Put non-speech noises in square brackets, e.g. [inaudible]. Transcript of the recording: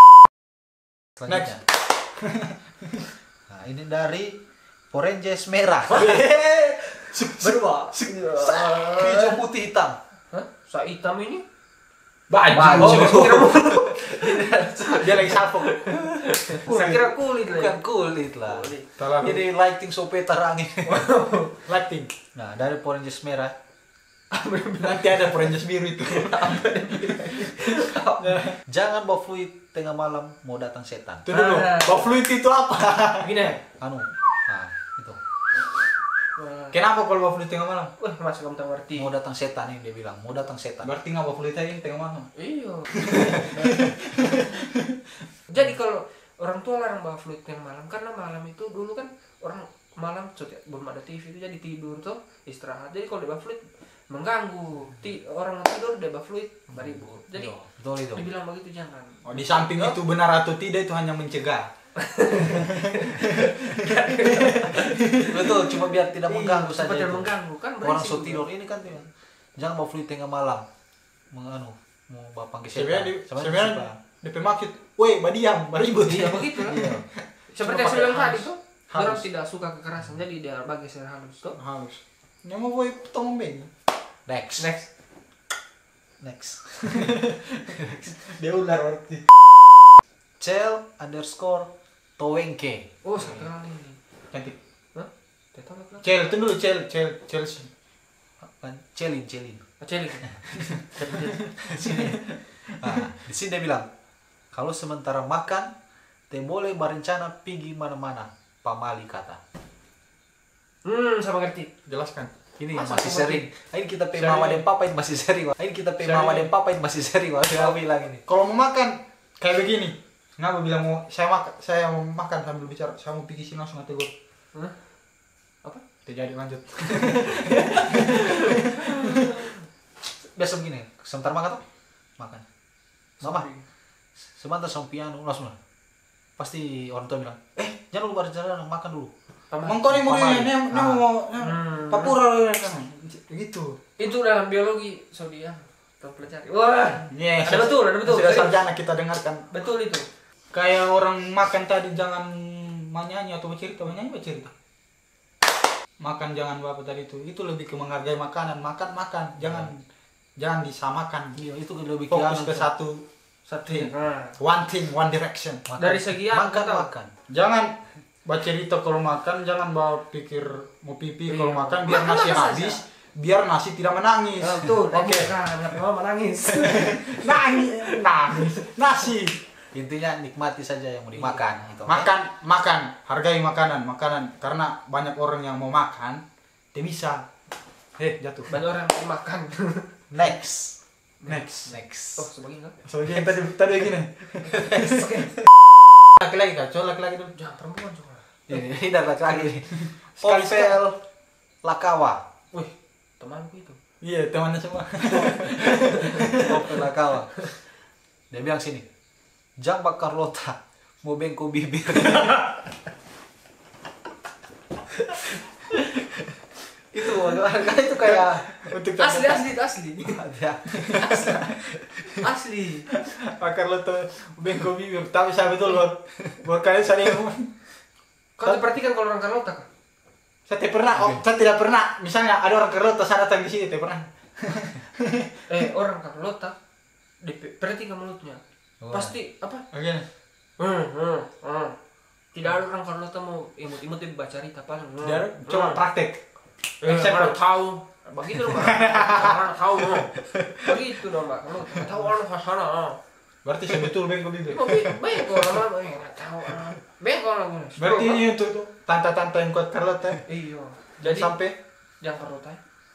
Selanjutnya [laughs] Nah ini dari Porenjes merah [laughs] Berdua. Hijau putih hitam Hah? Sa hitam ini? Baju. Dia lagi salpok. Saya kira kulit lah. Bukan kulit lah Kulit. Ini lighting sope terangin [laughs] Lighting. Nah dari Porenjes merah [laughs] Nanti ada Rangers biru itu. [laughs] Jangan bawa fluid tengah malam Mau datang setan Itu dulu. Ah. Bawa fluid itu apa? Gini. Anu Kenapa kalau bawa fluid tengah malam? Wah, masuk kamu tahu arti. Mau datang setan ini dia bilang Mau datang setan Berarti nggak bawa fluid tadi tengah malam. Iya. [laughs] Jadi kalau orang tua larang bawa fluid yang malam karena malam itu dulu kan orang malam setiap belum ada TV itu jadi tidur tuh istirahat. Jadi kalau dia bawa fluid mengganggu. Ti, orang tidur dia bawa fluid beribut. Jadi Iya, Betul itu dibilang begitu jangan. Oh, di samping itu benar atau tidak itu hanya mencegah. [laughs] Betul, cuma biar tidak mengganggu saja itu. mengganggu kan Orang berisik so tidur ini kan tuh, jangan bawa fluid tengah malam. Menganu, mau bawa panggil setan. Sebenarnya di. DP maksud, woi, badiam, beribut. Iya begitu. Iya. Seperti yang saya bilang tadi tuh, orang tidak suka kekerasan jadi dia bagi secara halus tuh. Halus. Ini mau woi tolong beng. Next. Next. Next. [laughs] Dia ular berarti. Cel underscore Towengke. Oh sekali ini. Cantik. Hah? Cel, itu dulu Cel, Cel, Chelsea. Kan Celin, Celin. Aceli. [laughs] Sini. Nah, di sini dia bilang, kalau sementara makan, teh boleh berencana pergi mana-mana. Pamali kata. Hmm, sama ngerti. Jelaskan. Ini Masa masih sering. Ini kita pe mama dan papa ini masih sering. Ini kita pe mama dan papa ini masih sering. Saya bilang ini. Kalau mau makan kayak begini, ngapa bilang mau saya makan, saya mau makan sambil bicara, saya mau pergi sini langsung nanti gue. Hah? Apa? Tidak jadi lanjut. [laughs] Biasa begini. Sebentar makan tuh. Makan. Mama, sebentar sama piano langsung lah. Pasti orang tua bilang, eh jangan lupa berjalan makan dulu. Mengkau nih mau ini, ini Ah. mau Hmm. papura gitu. Itu dalam biologi, so dia tahu pelajari. Wah, Yes. ada betul, ada betul. Sudah sarjana kita dengarkan. Betul itu. Kayak orang makan tadi jangan menyanyi atau bercerita, menyanyi bercerita. Makan jangan apa tadi itu. Itu lebih ke menghargai makanan. Makan makan, jangan jangan disamakan. Iya, itu lebih Fokus kianan ke satu Satu. Nah, One thing, one direction. Makan. Dari segi apa, makan tahu? makan. Jangan baca cerita kalau makan, jangan bawa pikir mau pipi kalau Iya. makan biar Makan nasi apa saja. habis, biar nasi tidak menangis. Ya, betul. [laughs] Oke. Nah, mama menangis. [laughs] Nangis, nangis, nasi. Intinya nikmati saja yang mau dimakan gitu. oke? Makan, makan, hargai makanan, makanan. Karena banyak orang yang mau makan, dia bisa. Eh, jatuh. Banyak orang yang makan. [laughs] Next. Next. Next. Oh, sebagian kan? Soalnya tadi tadi gini. [laughs] Laki-laki kak, coba laki-laki dulu. Jangan perempuan coba. Ini, ini dari laki-laki Ovel Lakawa. Wih, temanku itu. Iya, temannya semua. [laughs] Ovel Lakawa. Dia bilang sini. Jang bakar lota. Mau bengko bibir. itu kan itu kayak Untuk Asli, asli, itu asli. ada Asli. Pakar lo tuh bengko bibir, tapi saya betul buat buat kalian saya Kau perhatikan kalau orang Karlota kan? saya tidak pernah, oh, saya tidak pernah. Misalnya ada orang kereta saya datang di sini, tidak pernah. Eh, orang Carlota perhatikan mulutnya. Wah. Pasti apa? Oke. Hmm, hmm, hmm. Tidak ada orang Carlota mau imut-imut dia baca cerita paling. Hmm, Jadi coba hmm. praktek. Eh, Except mana tahu. Begitu dong, Mbak. Mana [laughs] tahu. Begitu dong, Mbak. Kalau tahu orang sana. ah. Berarti saya betul bengko bibir. Be- Baik kok lama eh nggak tahu. ah. Kok lama. Berarti ini untuk itu tante-tante yang kuat Carlota. Iya. Jadi sampai jangan Carlota.